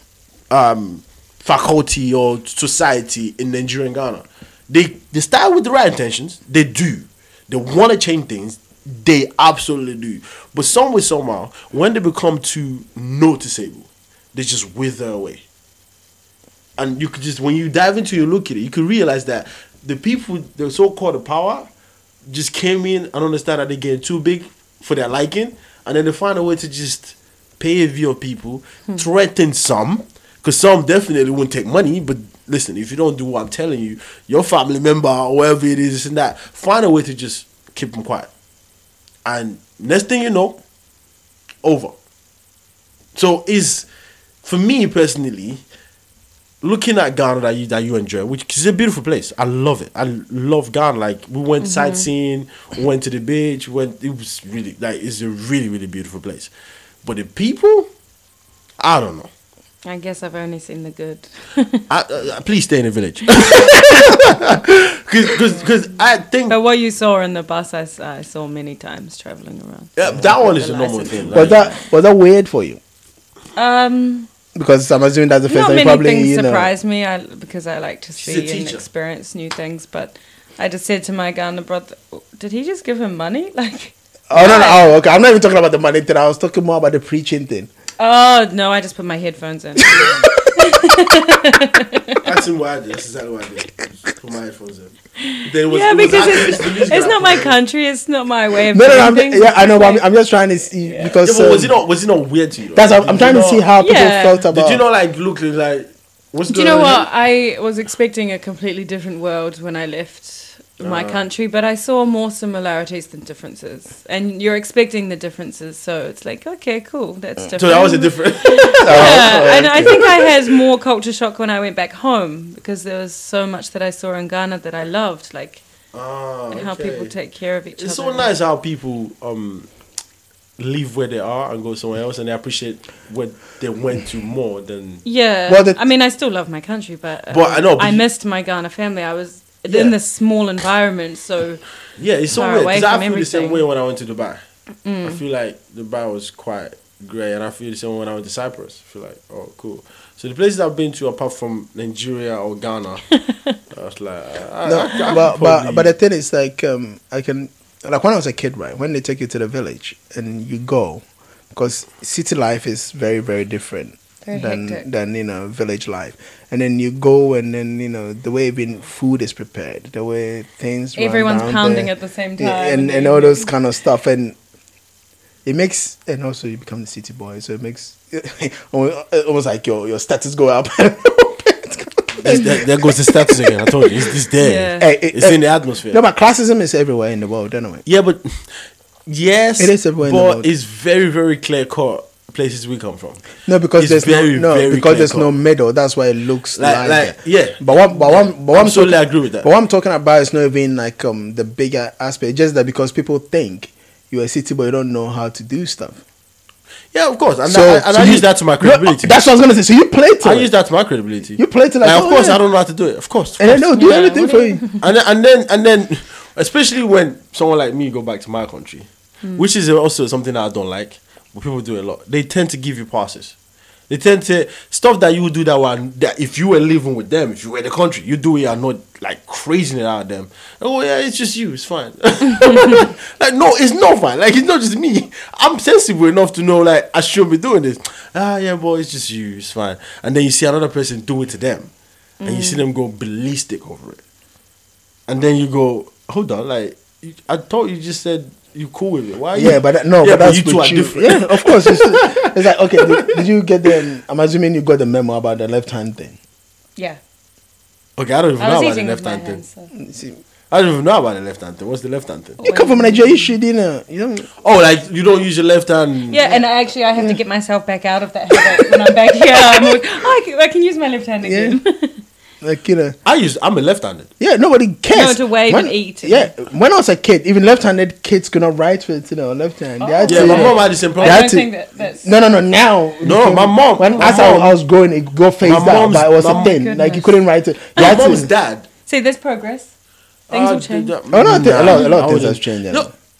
um faculty or society in Nigeria and Ghana. They they start with the right intentions. They do. They want to change things. They absolutely do. But some way somehow, when they become too noticeable, they just wither away and you could just when you dive into it, you look at it, you could realize that the people, the so-called the power, just came in and understand that they getting too big for their liking, and then they find a way to just pay a view of people, threaten some, because some definitely won't take money. But listen, if you don't do what I'm telling you, your family member or whatever it is, this and that, find a way to just keep them quiet, and next thing you know, over. So is for me personally, looking at Ghana that you that you enjoy, which is a beautiful place. I love it. I love Ghana. Like we went Mm-hmm. sightseeing, went to the beach, went. It was really like it's a really really beautiful place, but the people, I don't know. I guess I've only seen the good. I, uh, please stay in the village. Because I think But what you saw in the bus, I, s- I saw many times traveling around. uh, that one is The a normal license. thing. Was like- that was that weird for you? Um, Because I'm assuming that's the first not time you many probably things you know. surprise me I, because I like to She's a see and teacher. experience new things. But I just said to my Ghana brother, "Did he just give him money?" Like, Oh no, no, oh okay. I'm not even talking about the money thing. I was talking more about the preaching thing. oh no, I just put my headphones in. That's him why I did. That's exactly why I did. Put my headphones in. Then it was, yeah, it was because actually- it's, the music it's not my happened. country. It's not my way of No, no, doing no I'm, things. yeah, I know, but I'm, Like, I'm just trying to see Yeah, because but was um, it not? Was it not weird to you? that's I'm, Did I'm you trying to not- see how people Yeah. felt about. Did you not like look like? What's do you going know on what? here? I was expecting a completely different world when I left my Uh. country, but I saw more similarities than differences. And you're expecting the differences, so it's like, okay, cool, that's different. So that was a different. Oh, Yeah, and I think I had more culture shock when I went back home because there was so much that I saw in Ghana that I loved, like Ah, and how people okay. take care of each It's so other. nice how people um leave where they are and go somewhere else, and they appreciate what they went to more than. Yeah, Well, the- I mean, I still love my country, but, uh, But I know, but I you- missed my Ghana family. I was Yeah. in this small environment, so Yeah, it's so Far weird. away 'cause I from feel the same everything. Mm. way when I went to Dubai. I feel like Dubai was quite great, and I feel the same way when I went to Cyprus. I feel like, oh, cool. So the places I've been to, apart from Nigeria or Ghana, I was like, I, I, I could no, but, but probably- but the thing is like um I can like when I was a kid, right? When they take you to the village and you go, because city life is very very different Very than hectic. than you know village life. And then you go and then you know the way even food is prepared, the way things run everyone's down pounding there, at the same time, yeah, and and all those kind of stuff and. It makes, and also you become the city boy, so it makes almost like your your status go up. That's- that, that goes to status again. I told you, it's, it's there. Yeah. Hey, it- it's in the atmosphere. No, but classism is everywhere in the world, anyway. yeah, but yes, It is everywhere in the but world. it's very, very clear cut places we come from. No, because It's there's very, no, no very because there's no clear-cut. middle. That's why it looks Like- like, like, that. yeah. But what, but what, but what I'm Absolutely talking, agree with that. But what I'm talking about is not even like um the bigger aspect. Just that because people think you're a city, but you don't know how to do stuff. Yeah, of course, and, so, I, and so I you- use that to my No, uh, credibility. that's what I was gonna say. So you play to I it. use that to my credibility. You play to like, Like, of oh, course, yeah. I don't know how to do it. Of course, of and then course. they'll do Yeah, everything what for do you. and then, and then and then especially when someone like me go back to my country which is also something that i don't like but people do a lot they tend to give you passes they tend to stuff that you would do that one that if you were living with them if you were in the country you do it and not like crazing it out of them oh yeah it's just you it's fine like no it's not fine like it's not just me i'm sensible enough to know like i shouldn't be doing this ah yeah boy it's just you it's fine and then you see another person do it to them and you see them go ballistic over it and then you go, hold on, like you- I thought you just said you cool with it. Why? Are you, Yeah, but that, no, Yeah, but that's you two with are different. Yeah, of course. It's, it's like okay, did, did you get the? I'm assuming you got the memo about the left hand thing. yeah, Okay, I don't even I know was about the eating left with my hand thing. hands. so- See, I don't even know about the left hand thing. What's the left hand thing? you come from Nigeria, you should you know you don't. Oh, like you don't use your left hand. Yeah, and I actually I have to get myself back out of that habit when I'm back here. I'm like, oh, I can, I can use my left hand again. Like you know, I use. I'm a left-handed. yeah, nobody cares. No, to wave when, and eat. Yeah, when I was a kid, even left-handed kids could not write with you know left hand. They had Oh. Yeah, to, my you mom know- had the same I problem. That- don't That's it. think that that's No, no, no. Now, it No, became- my mom- When my as I- mom- I was growing, it go face My down, mom's- but it was my a thing. Like you couldn't write it. You My had to- mom's dad. uh, see there's progress. Things will change. Oh, no, I think a lot- a lot of things has changed, yeah. Look,